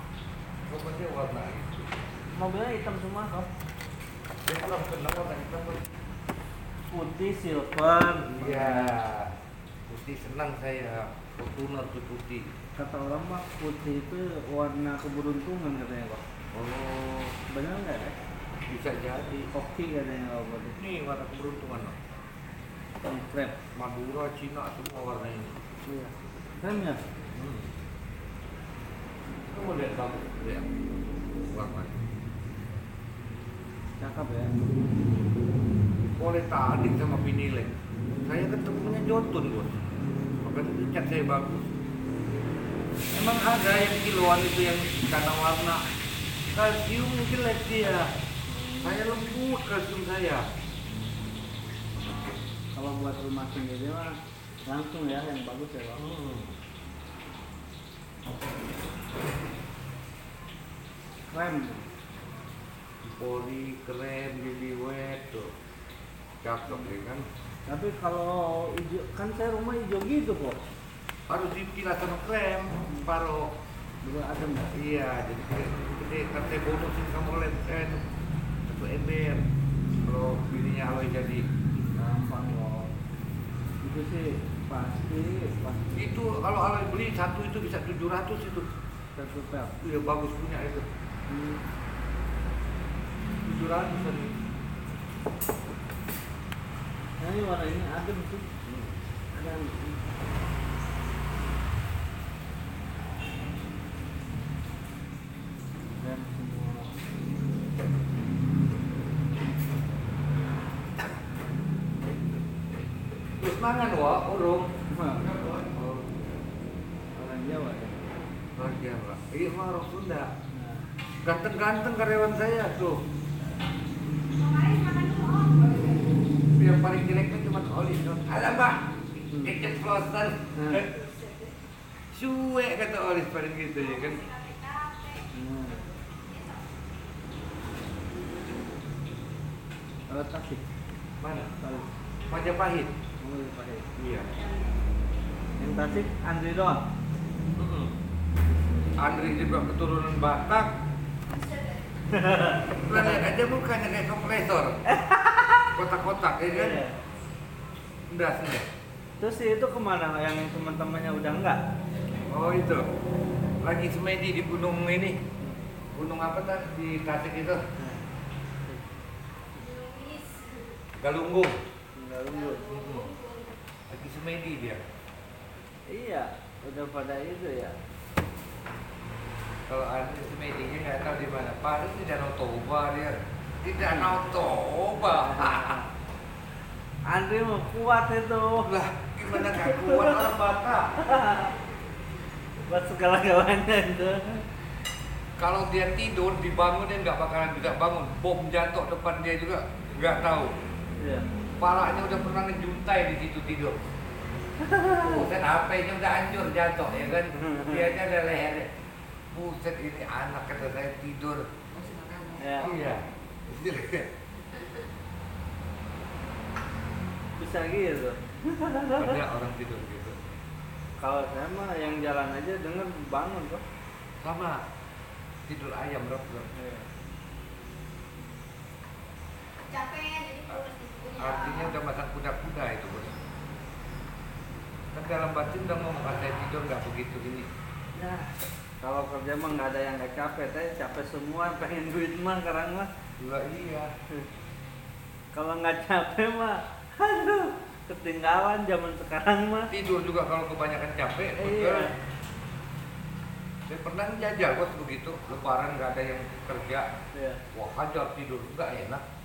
Pokoknya warna mobilnya hitam semua kok Dia kalau kenal warna hitam putih silver Iya. Putih senang saya. Fortuner tuh putih. kata orang mah putih itu warna keberuntungan katanya kok Oh, benar nggak ya bisa jadi. oke katanya kalau putih Ini warna keberuntungan. loh. Krep Madura, Cina semua warna ini. iya kremnya Hmm. Kamu lihat bagus, lihat warna. cakep ya Boleh tanding sama Pinilek. Saya kan temunya jotun bos. Makanya itu cat saya bagus. Emang ada yang kiloan itu yang karena warna kalsium jelek dia. Saya lembut kalsium saya. Buat rumah sendiri mah langsung ya yang bagus ya bang Hmm. krem Poli keren jadi wet tuh. Cakep ya kan. tapi kalau hijau kan saya rumah hijau gitu kok Harus dipilah sama krem, paro. dulu adem ya Iya, jadi gede kan saya bonusin kamu eh, satu ember. Kalau bininya aloe jadi itu sih pasti pasti itu kalau aloe beli satu itu bisa 700 itu. satu pel Iya bagus punya itu. hmm. 700 tadi. nah ini warna ini adem sih adem Ganteng-ganteng karyawan saya tuh. Yang paling jelek kan cuma oli dong. Ada mbak, kecet flosan. Hmm. Cuek kata oli paling gitu ya kan. hmm. kalau tasik Mana? kalau Majapahit. dipakai Iya. yang tasik Andri doang Andri juga keturunan Batak. Lihat aja mukanya kayak kompresor. Kotak-kotak ya kan. Iya. Dasnya. terus itu ke mana yang teman-temannya udah enggak Oh itu. Lagi semedi di gunung ini. Gunung apa tadi di Tasik itu? Galunggung. enggak unggul Lagi semedi dia. iya udah pada itu ya Kalau Andri semedinya nggak tahu di mana. Paling di Danau Toba dia. Di Danau Toba. Andri mau kuat itu lah gimana nggak kuat orang Batak? buat segala galanya itu Kalau dia tidur dibangun dia nggak bakalan bisa bangun. Bom jatuh depan dia juga nggak tahu. iya Palanya udah pernah ngejuntai di situ tidur. Buset HP-nya udah hancur jatuh ya kan. Dia aja ada lehernya. Buset ini anak kata saya tidur. ya Iya. bisa gitu Ada orang tidur gitu. kalau saya mah yang jalan aja denger bangun kok Sama tidur ayam bro. bro. Iya. Capek jadi. Artinya udah masang kuda-kuda itu bos. Kan dalam batin udah ngomong "Ah, saya tidur nggak begitu ini. ya kalau kerja mah nggak ada yang nggak capek saya capek semua pengen duit mah sekarang mah Juga iya. kalau nggak capek mah aduh ketinggalan zaman sekarang mah Tidur juga kalau kebanyakan capek. bos, iya kan. Saya pernah jajal bos begitu. Lebaran nggak ada yang kerja. iya Wah hajar tidur nggak enak.